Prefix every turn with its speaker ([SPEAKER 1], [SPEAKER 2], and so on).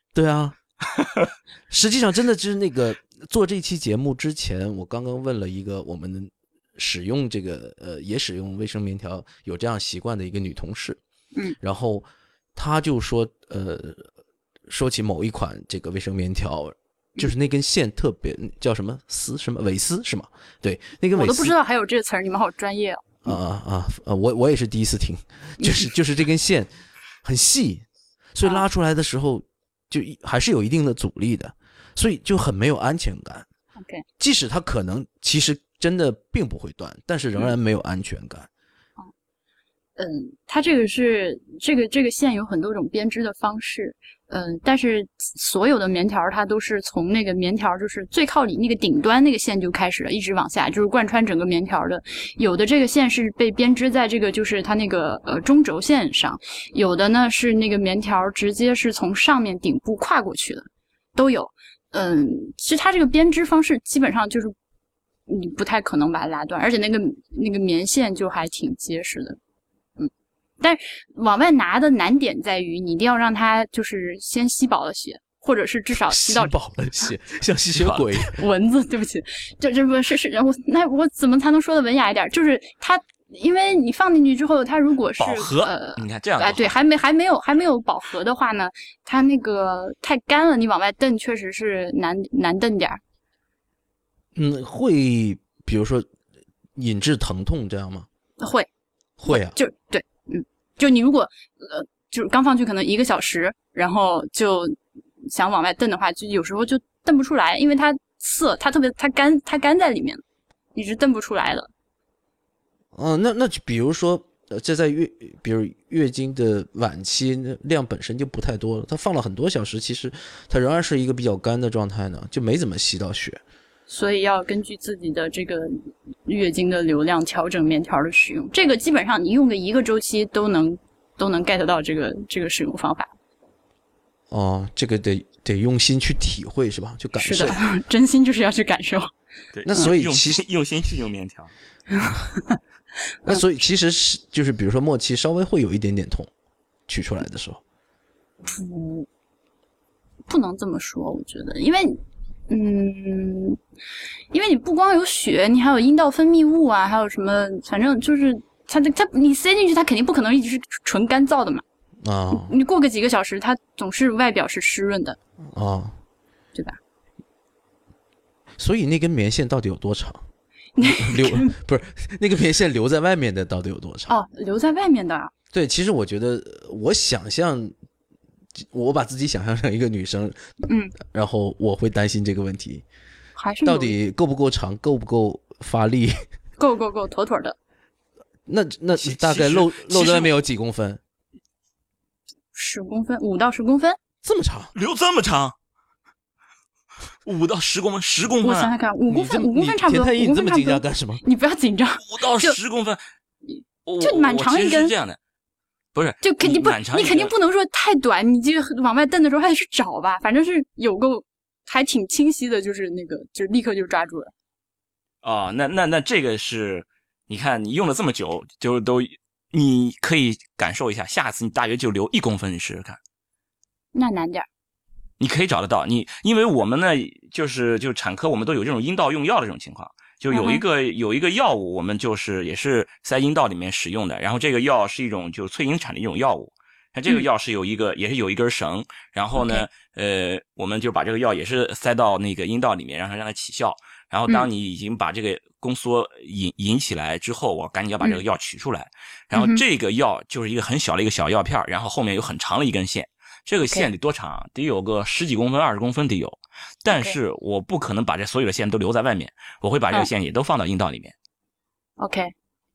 [SPEAKER 1] 对啊， 实际上真的就是那个做这期节目之前，我刚刚问了一个我们使用这个呃也使用卫生棉条有这样习惯的一个女同事，
[SPEAKER 2] 嗯，
[SPEAKER 1] 然后她就说呃说起某一款这个卫生棉条。就是那根线特别叫什么丝什么蕾丝是吗？对，那根
[SPEAKER 2] 我
[SPEAKER 1] 蕾
[SPEAKER 2] 都
[SPEAKER 1] 丝
[SPEAKER 2] 不知道还有这个词儿，你们好专业
[SPEAKER 1] 啊
[SPEAKER 2] 哦。
[SPEAKER 1] 啊啊！我我也是第一次听，就是就是这根线很细，所以拉出来的时候就一还是有一定的阻力的，所以就很没有安全感。
[SPEAKER 2] OK，
[SPEAKER 1] 即使它可能其实真的并不会断，但是仍然没有安全感。
[SPEAKER 2] 嗯，它这个是这个这个线有很多种编织的方式，嗯，但是所有的棉条儿它都是从那个棉条儿就是最靠里那个顶端那个线就开始了，一直往下，就是贯穿整个棉条儿的。有的这个线是被编织在这个就是它那个呃中轴线上，有的呢是那个棉条儿直接是从上面顶部跨过去的，都有。嗯，其实它这个编织方式基本上就是你不太可能把它拉断，而且那个那个棉线就还挺结实的。嗯但往外拿的难点在于，你一定要让它就是先吸饱了血，或者是 至少啊吸
[SPEAKER 1] 吸
[SPEAKER 2] 到
[SPEAKER 1] 饱了血，像吸血
[SPEAKER 3] 饱了
[SPEAKER 1] 鬼。
[SPEAKER 2] 蚊子。对不起，这这不是是我那我怎么才能说的文雅一点？就是它，因为你放进去之后，它如果是
[SPEAKER 3] 饱和
[SPEAKER 2] 呃，
[SPEAKER 3] 你看这样就
[SPEAKER 2] 哎，对，还没还没有还没有饱和的话呢，它那个太干了，你往外蹬确实是难难蹬点儿。
[SPEAKER 1] 嗯，会比如说引致疼痛这样吗？
[SPEAKER 2] 会，
[SPEAKER 1] 会啊，
[SPEAKER 2] 就对，嗯，就你如果呃，就是刚放去可能一个小时，然后就想往外蹬的话，就有时候就蹬不出来，因为它涩，它特别它干它干在里面，你是蹬不出来的。
[SPEAKER 1] 嗯，那那就比如说，呃，这在月，比如月经的晚期那量本身就不太多了，它放了很多小时，其实它仍然是一个比较干的状态呢，就没怎么吸到血。
[SPEAKER 2] 所以要根据自己的这个月经的流量调整棉条的使用，这个基本上你用个一个周期都能都能 get 到这个这个使用方法，
[SPEAKER 1] 哦，这个得得用心去体会是吧？就感
[SPEAKER 2] 是
[SPEAKER 1] 受
[SPEAKER 2] 的。，真心就是要去感受。
[SPEAKER 3] 对
[SPEAKER 1] 那所以
[SPEAKER 3] 用
[SPEAKER 1] 其实
[SPEAKER 3] 心用心去用面条。
[SPEAKER 1] 那所以其实是就是比如说末期稍微会有一点点痛，取出来的时候，
[SPEAKER 2] 不能这么说，我觉得，因为，嗯，因为你不光有血，你还有阴道分泌物啊，还有什么，反正就是它它它你塞进去，它肯定不可能一直是纯干燥的嘛。
[SPEAKER 1] 啊、
[SPEAKER 2] 你过个几个小时，它总是外表是湿润的，
[SPEAKER 1] 啊、
[SPEAKER 2] 对吧？
[SPEAKER 1] 所以那根棉线到底有多长？留不是那个棉线留在外面的到底有多长？
[SPEAKER 2] 哦，留在外面的啊，
[SPEAKER 1] 对，其实我觉得呃我想象，我把自己想象成一个女生，
[SPEAKER 2] 嗯，
[SPEAKER 1] 然后我会担心这个问题，
[SPEAKER 2] 还是有
[SPEAKER 1] 到底够不够长，够不够发力？
[SPEAKER 2] 够够够妥妥的，
[SPEAKER 1] 那那
[SPEAKER 3] 其
[SPEAKER 1] 大概
[SPEAKER 3] 其实
[SPEAKER 1] 露
[SPEAKER 3] 其
[SPEAKER 1] 露在
[SPEAKER 3] 实
[SPEAKER 1] 外面有几公分？
[SPEAKER 2] 十公分，五到十公分。
[SPEAKER 1] 这么长？
[SPEAKER 3] 留这么长，五到十公分，十公
[SPEAKER 2] 我
[SPEAKER 3] 分
[SPEAKER 2] 想
[SPEAKER 3] 啊，
[SPEAKER 2] 想看，五公
[SPEAKER 1] 你这
[SPEAKER 2] 分，
[SPEAKER 1] 么
[SPEAKER 2] 五公分
[SPEAKER 1] 你
[SPEAKER 2] 差不多，
[SPEAKER 1] 田太医，你
[SPEAKER 2] 五公
[SPEAKER 1] 这
[SPEAKER 2] 分
[SPEAKER 1] 么
[SPEAKER 2] 差不
[SPEAKER 1] 紧张
[SPEAKER 2] 多。
[SPEAKER 1] 干什么？
[SPEAKER 2] 你不要紧张，
[SPEAKER 3] 五到
[SPEAKER 2] 就
[SPEAKER 3] 十公分，我
[SPEAKER 2] 就蛮长
[SPEAKER 3] 我其
[SPEAKER 2] 一
[SPEAKER 3] 实
[SPEAKER 2] 根
[SPEAKER 3] 是这样的，不是
[SPEAKER 2] 就肯定不
[SPEAKER 3] 蛮长，一根
[SPEAKER 2] 你肯定不能说太短，你就往外蹬的时候还得去找吧，反正是有够，还挺清晰的，就是那个，就是立刻就抓住了。
[SPEAKER 3] 哦，那那那这个是，你看你用了这么久，就都你可以感受一下，下次你大约就留一公分，你试试看。
[SPEAKER 2] 那难点儿，
[SPEAKER 3] 你可以找得到你，因为我们呢，就是就是产科，我们都有这种阴道用药的这种情况，就有一个、有一个药物，我们就是也是在阴道里面使用的，然后这个药是一种就是催引产的一种药物，它这个
[SPEAKER 2] 嗯
[SPEAKER 3] 药是有一个、也是有一根绳，然后呢呃，我们就把这个药也是塞到那个阴道里面，然后让它起效，然后当
[SPEAKER 2] 嗯
[SPEAKER 3] 你已经把这个宫缩引引起来之后，我赶紧要把这个
[SPEAKER 2] 嗯
[SPEAKER 3] 药取出来，然后
[SPEAKER 2] 嗯哼
[SPEAKER 3] 这个药就是一个很小的一个小药片儿，然后后面有很长的一根线。这个线得多长啊？得有个十几公分、二十公分得有。但
[SPEAKER 2] OK
[SPEAKER 3] 是我不可能把这所有的线都留在外面，我会把这个
[SPEAKER 2] 嗯
[SPEAKER 3] 线也都放到阴道里面，
[SPEAKER 2] OK，